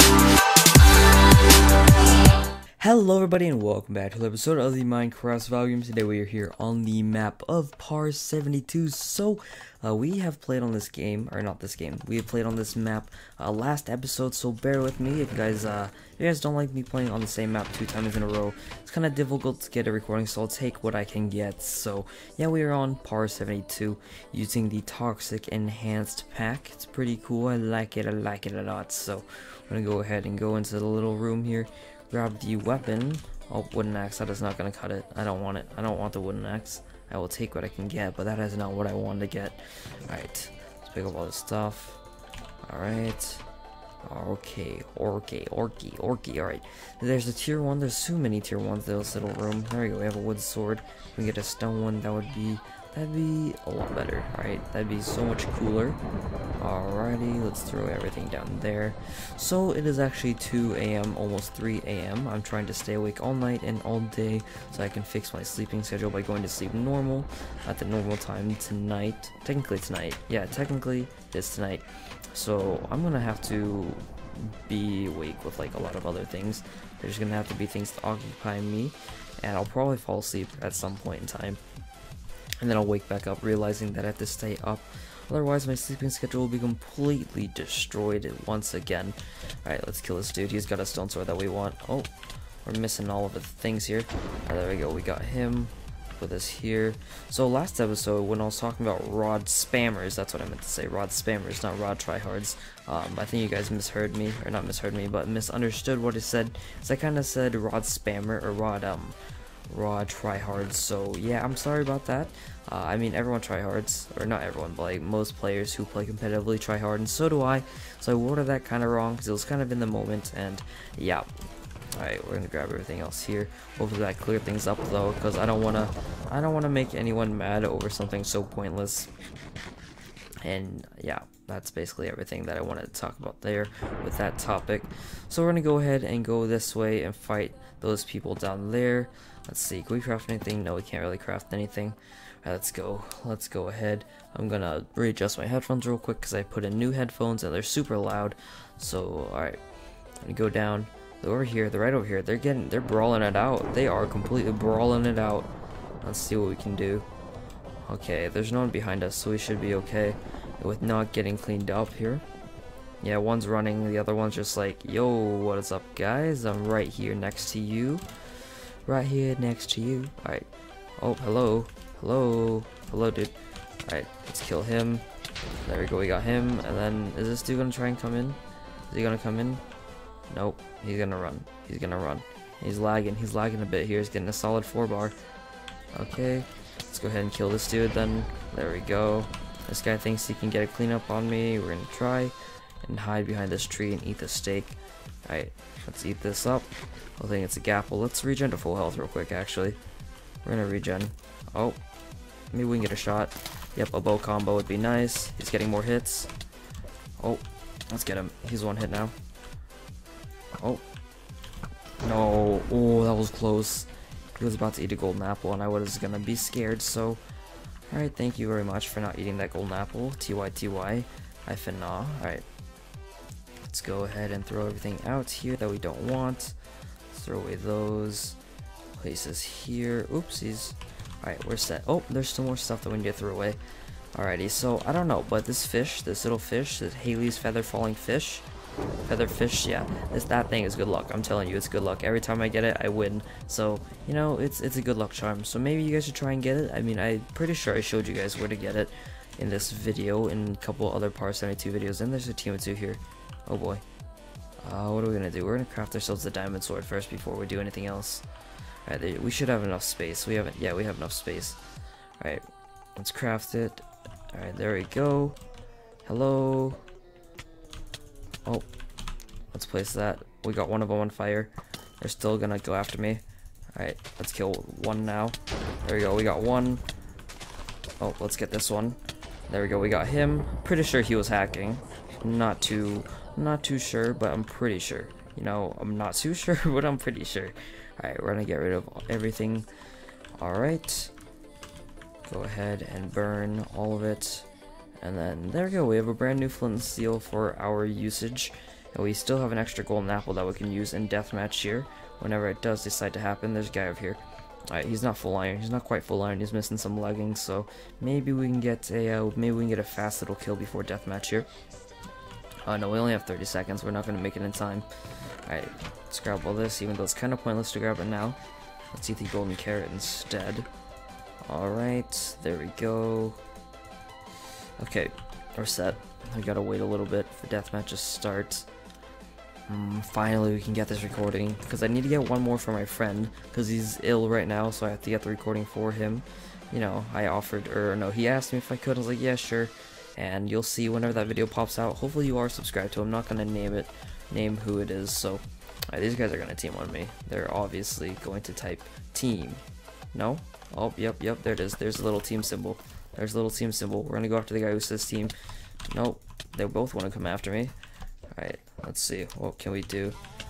Hello everybody and welcome back to the episode of the Minecraft Volumes. Today we are here on the map of Par 72. So, uh, we have played on this game, or not this game, we have played on this map uh, last episode, so bear with me if you guys, uh, if you guys don't like me playing on the same map two times in a row. It's kind of difficult to get a recording, so I'll take what I can get. So, yeah, we are on Par 72 using the Toxic Enhanced Pack. It's pretty cool, I like it, I like it a lot. So, I'm gonna go ahead and go into the little room here grab the weapon. Oh, wooden axe, that is not going to cut it. I don't want it. I don't want the wooden axe. I will take what I can get, but that is not what I wanted to get. Alright, let's pick up all this stuff. Alright. Okay, orky, orky, orky, alright. There's a tier 1, there's so many tier 1s in this little room. There we go, we have a wood sword. We get a stone one, that would be That'd be a lot better, alright? That'd be so much cooler. Alrighty, let's throw everything down there. So it is actually 2 a.m., almost 3 a.m. I'm trying to stay awake all night and all day so I can fix my sleeping schedule by going to sleep normal at the normal time tonight. Technically tonight. Yeah, technically it's tonight. So I'm gonna have to be awake with like a lot of other things. There's gonna have to be things to occupy me and I'll probably fall asleep at some point in time and then I'll wake back up realizing that I have to stay up. Otherwise my sleeping schedule will be completely destroyed once again. Alright let's kill this dude. He's got a stone sword that we want. Oh we're missing all of the things here. Oh, there we go. We got him. With us here. So last episode when I was talking about rod spammers that's what I meant to say. Rod spammers not rod tryhards. Um, I think you guys misheard me or not misheard me but misunderstood what I said. So I kind of said rod spammer or rod um raw tryhards. So yeah, I'm sorry about that. Uh, I mean, everyone tryhards, or not everyone, but like most players who play competitively try hard, and so do I. So I worded that kind of wrong because it was kind of in the moment, and yeah. Alright, we're gonna grab everything else here. Hopefully that clear things up though, because I don't wanna, I don't wanna make anyone mad over something so pointless. And yeah, that's basically everything that I wanted to talk about there with that topic. So we're gonna go ahead and go this way and fight those people down there. Let's see, can we craft anything? No, we can't really craft anything. Right, let's go. Let's go ahead. I'm gonna readjust my headphones real quick because I put in new headphones and they're super loud. So, alright. I'm gonna go down. They're over here, they're right over here. They're getting, they're brawling it out. They are completely brawling it out. Let's see what we can do. Okay, there's no one behind us, so we should be okay with not getting cleaned up here. Yeah, one's running, the other one's just like, yo, what is up, guys? I'm right here next to you right here next to you. Alright. Oh, hello. Hello. Hello, dude. Alright, let's kill him. There we go, we got him. And then, is this dude gonna try and come in? Is he gonna come in? Nope. He's gonna run. He's gonna run. He's lagging. He's lagging a bit here. He's getting a solid 4 bar. Okay. Let's go ahead and kill this dude then. There we go. This guy thinks he can get a cleanup on me. We're gonna try and hide behind this tree and eat the steak. Alright, let's eat this up. I think it's a gapple. Let's regen to full health real quick, actually. We're gonna regen. Oh, maybe we can get a shot. Yep, a bow combo would be nice. He's getting more hits. Oh, let's get him. He's one hit now. Oh. No. Oh, that was close. He was about to eat a golden apple, and I was gonna be scared, so... Alright, thank you very much for not eating that golden apple. TYTY. I finna. Alright. Let's go ahead and throw everything out here that we don't want. Let's throw away those places here. Oopsies. Alright, we're set. Oh, there's still more stuff that we need to throw away. Alrighty, so I don't know, but this fish, this little fish, this Haley's feather falling fish, feather fish, yeah, this that thing is good luck. I'm telling you, it's good luck. Every time I get it, I win. So you know, it's it's a good luck charm. So maybe you guys should try and get it. I mean, I'm pretty sure I showed you guys where to get it in this video, in a couple other Par 72 videos, and there's a team of two here. Oh boy. Uh, what are we gonna do? We're gonna craft ourselves a diamond sword first before we do anything else. Alright, we should have enough space. We haven't, yeah, we have enough space. Alright, let's craft it. Alright, there we go. Hello. Oh, let's place that. We got one of them on fire. They're still gonna go after me. Alright, let's kill one now. There we go, we got one. Oh, let's get this one. There we go, we got him. Pretty sure he was hacking. Not too not too sure, but I'm pretty sure. You know, I'm not too sure, but I'm pretty sure. Alright, we're gonna get rid of everything. Alright. Go ahead and burn all of it. And then, there we go, we have a brand new flint and steel for our usage. And we still have an extra golden apple that we can use in deathmatch here. whenever it does decide to happen. There's a guy over here. Alright, he's not full iron. He's not quite full iron. He's missing some leggings, so maybe we can get a uh, maybe we can get a fast little kill before deathmatch here. Uh, no, we only have 30 seconds. We're not going to make it in time. Alright, let's grab all this, even though it's kind of pointless to grab it now. Let's eat the golden carrot instead. Alright, there we go. Okay, we're set. We gotta wait a little bit for deathmatch to start. Mm, finally, we can get this recording, because I need to get one more for my friend, because he's ill right now, so I have to get the recording for him. You know, I offered, or no, he asked me if I could, I was like, yeah, sure. And you'll see whenever that video pops out. Hopefully you are subscribed to him. I'm not gonna name it, name who it is, so Right, these guys are gonna team on me. They're obviously going to type team. No? Oh, yep, yep, there it is. There's a little team symbol. There's a little team symbol. We're gonna go after the guy who says team. Nope, they both want to come after me. Alright, let's see. What can we do?